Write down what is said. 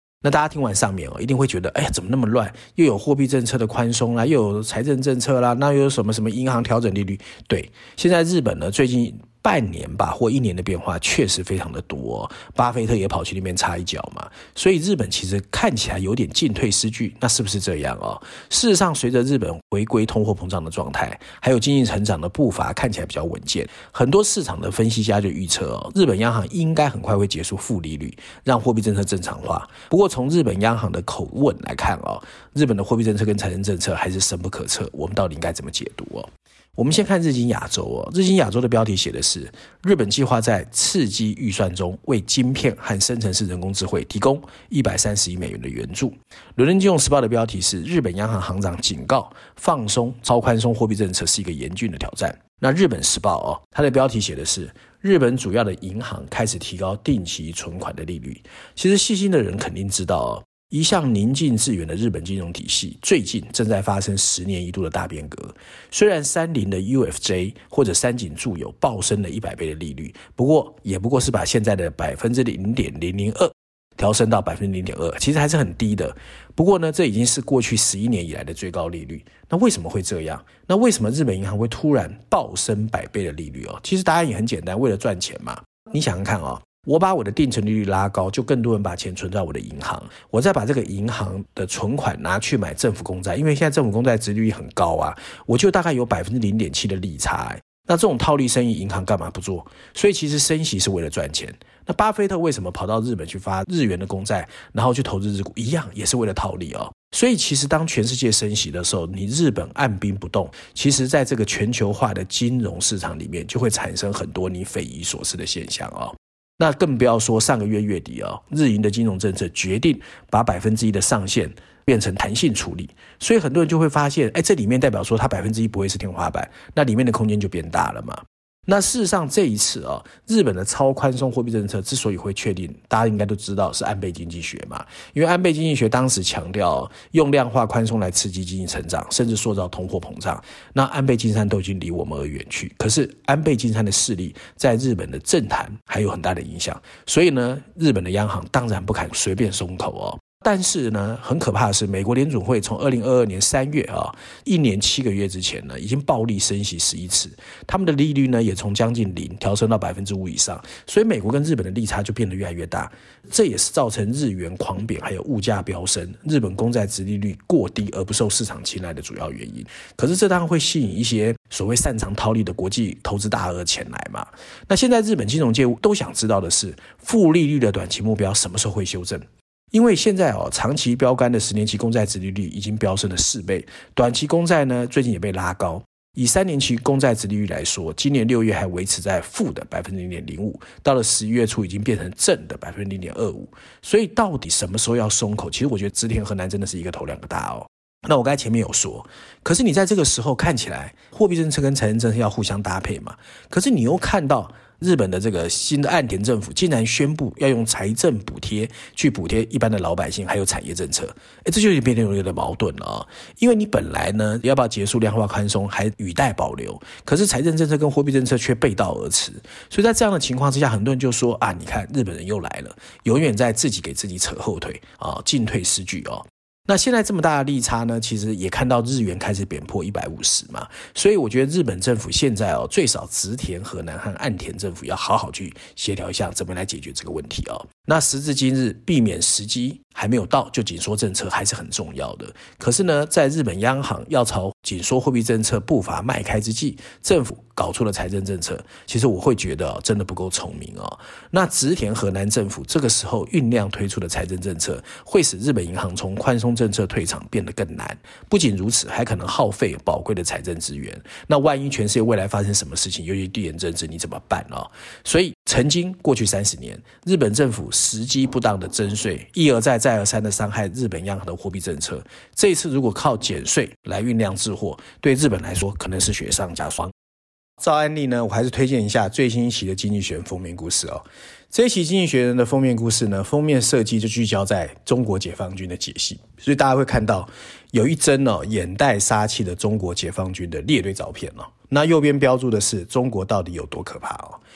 那大家听完上面哦，一定会觉得，哎呀，怎么那么乱？又有货币政策的宽松啦，又有财政政策啦，那又有什么什么银行调整利率？对，现在日本呢，最近。半年吧，或一年的变化确实非常的多。巴菲特也跑去那边插一脚嘛，所以日本其实看起来有点进退失据，那是不是这样哦？事实上，随着日本回归通货膨胀的状态，还有经济成长的步伐看起来比较稳健，很多市场的分析家就预测哦，日本央行应该很快会结束负利率，让货币政策正常化。不过从日本央行的口吻来看哦，日本的货币政策跟财政政策还是深不可测，我们到底应该怎么解读哦？我们先看日经亚洲哦，日经亚洲的标题写的是日本计划在刺激预算中为晶片和生成式人工智慧提供一百三十亿美元的援助。伦敦金融时报的标题是日本央行行长警告放松超宽松货币政策是一个严峻的挑战。那日本时报哦，它的标题写的是日本主要的银行开始提高定期存款的利率。其实细心的人肯定知道哦。一向宁静致远的日本金融体系，最近正在发生十年一度的大变革。虽然三菱的 UFJ 或者三井住友暴升了一百倍的利率，不过也不过是把现在的百分之零点零零二调升到百分之零点二，其实还是很低的。不过呢，这已经是过去十一年以来的最高利率。那为什么会这样？那为什么日本银行会突然暴升百倍的利率哦？其实答案也很简单，为了赚钱嘛。你想想看啊、哦。我把我的定存利率拉高，就更多人把钱存在我的银行，我再把这个银行的存款拿去买政府公债，因为现在政府公债殖利率很高啊，我就大概有百分之零点七的利差。那这种套利生意，银行干嘛不做？所以其实升息是为了赚钱。那巴菲特为什么跑到日本去发日元的公债，然后去投资日股，一样也是为了套利哦。所以其实当全世界升息的时候，你日本按兵不动，其实在这个全球化的金融市场里面，就会产生很多你匪夷所思的现象哦。那更不要说上个月月底啊、哦，日银的金融政策决定把百分之一的上限变成弹性处理，所以很多人就会发现，哎，这里面代表说它百分之一不会是天花板，那里面的空间就变大了嘛。那事实上这一次啊，日本的超宽松货币政策之所以会确定，大家应该都知道是安倍经济学嘛，因为安倍经济学当时强调用量化宽松来刺激经济成长，甚至塑造通货膨胀。那安倍晋三都已经离我们而远去，可是安倍晋三的势力在日本的政坛还有很大的影响，所以呢，日本的央行当然不敢随便松口哦。但是呢，很可怕的是，美国联准会从二零二二年三月啊，一年七个月之前呢，已经暴力升息十一次，他们的利率呢也从将近零调升到百分之五以上，所以美国跟日本的利差就变得越来越大，这也是造成日元狂贬，还有物价飙升，日本公债殖利率过低而不受市场青睐的主要原因。可是这当然会吸引一些所谓擅长套利的国际投资大鳄前来嘛。那现在日本金融界都想知道的是，负利率的短期目标什么时候会修正？因为现在哦，长期标杆的十年期公债殖利率已经飙升了四倍，短期公债呢最近也被拉高。以三年期公债殖利率来说，今年六月还维持在负的百分之零点零五，到了十一月初已经变成正的百分之零点二五。所以到底什么时候要松口？其实我觉得植田和南真的是一个头两个大哦。那我刚才前面有说，可是你在这个时候看起来货币政策跟财政政策要互相搭配嘛？可是你又看到。日本的这个新的岸田政府竟然宣布要用财政补贴去补贴一般的老百姓，还有产业政策，诶，这就有点变得有点矛盾了啊！因为你本来呢要不要结束量化宽松还语带保留，可是财政政策跟货币政策却背道而驰，所以在这样的情况之下，很多人就说啊，你看日本人又来了，永远在自己给自己扯后腿啊，进退失据啊。那现在这么大的利差呢，其实也看到日元开始贬破一百五十嘛，所以我觉得日本政府现在哦，最少植田和南和岸田政府要好好去协调一下，怎么来解决这个问题哦。那时至今日，避免时机还没有到就紧缩政策还是很重要的。可是呢，在日本央行要朝紧缩货币政策步伐迈开之际，政府搞出了财政政策，其实我会觉得真的不够聪明哦。那植田河南政府这个时候酝酿推出的财政政策，会使日本银行从宽松政策退场变得更难。不仅如此，还可能耗费宝贵的财政资源。那万一全世界未来发生什么事情，尤其地缘政治，你怎么办哦？所以。曾经过去三十年，日本政府时机不当的征税，一而再、再而三的伤害日本央行的货币政策。这一次如果靠减税来酝酿滞货，对日本来说可能是雪上加霜。照案例呢，我还是推荐一下最新一期的《经济学人》封面故事哦。这一期《经济学人》的封面故事呢，封面设计就聚焦在中国解放军的解析，所以大家会看到有一帧哦眼带杀气的中国解放军的列队照片哦。那右边标注的是中国到底有多可怕哦。